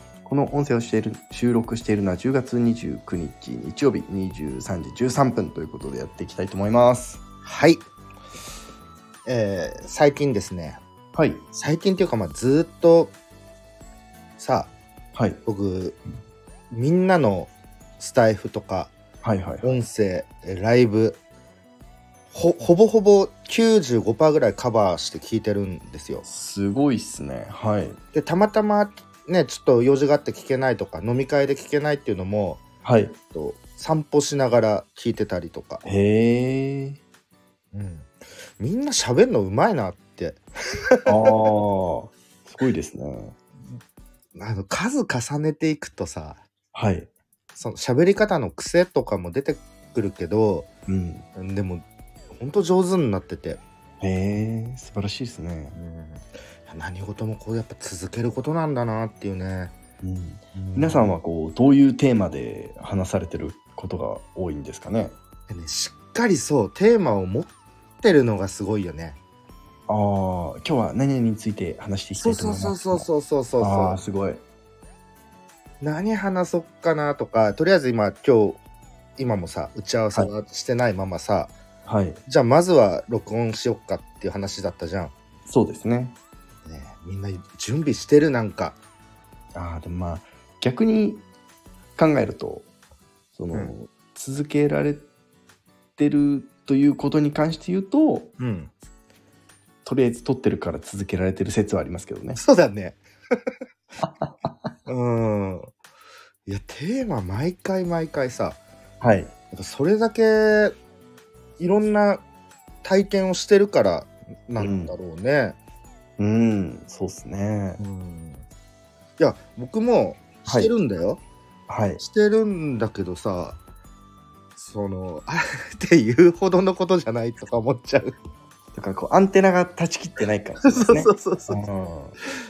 この音声をしている収録しているのは10月29日日曜日23時13分ということでやっていきたいと思います。はい。えー最近ですね、はい、最近っていうか、まあ、ずーっと、さあ、はい、僕、みんなのスタイフとか、はい、はい。音声、えーライブ、ほ、ほぼほぼ95%ぐらいカバーして聞いてるんですよ。すごいっすね。はい、で、たまたま、ね、ちょっと用事があって聞けないとか、飲み会で聞けないっていうのも、はい。えっと散歩しながら聞いてたりとか、へえ。うん、みんな喋るのうまいなってああ、すごいですね。あの数重ねていくとさはい。その喋り方の癖とかも出てくるけどうん。でもほんと上手になってて、へえ、素晴らしいですね。何事もこうやっぱ続けることなんだなっていうね、うん。皆さんはこうどういうテーマで話されてることが多いんですかねでねしっかりそうテーマを持ってるのがすごいよねああ今日は何々について話していきたそういとそ思ういますそうそうそうそうそうああすごい何話そっかなとかとりあえず今今日今もさ打ち合わせはしてないままさ、はいじゃあまずは録音しよっかっていう話だったじゃん、そうですねねえ、みんな準備してるなんかああでもまあ逆に考えるとその、うん続けられてるということに関して言うとうんとりあえず撮ってるから続けられてる説はありますけどねそうだね うんいやテーマ毎回毎回さはいやっぱそれだけいろんな体験をしてるからなんだろうね、うんそうですねうんいや僕もはいしてるんだよ、はいしてるんだけどさそのあえて言うほどのことじゃないとか思っちゃう、だからこうアンテナが断ち切ってないからです そうねそうそうそう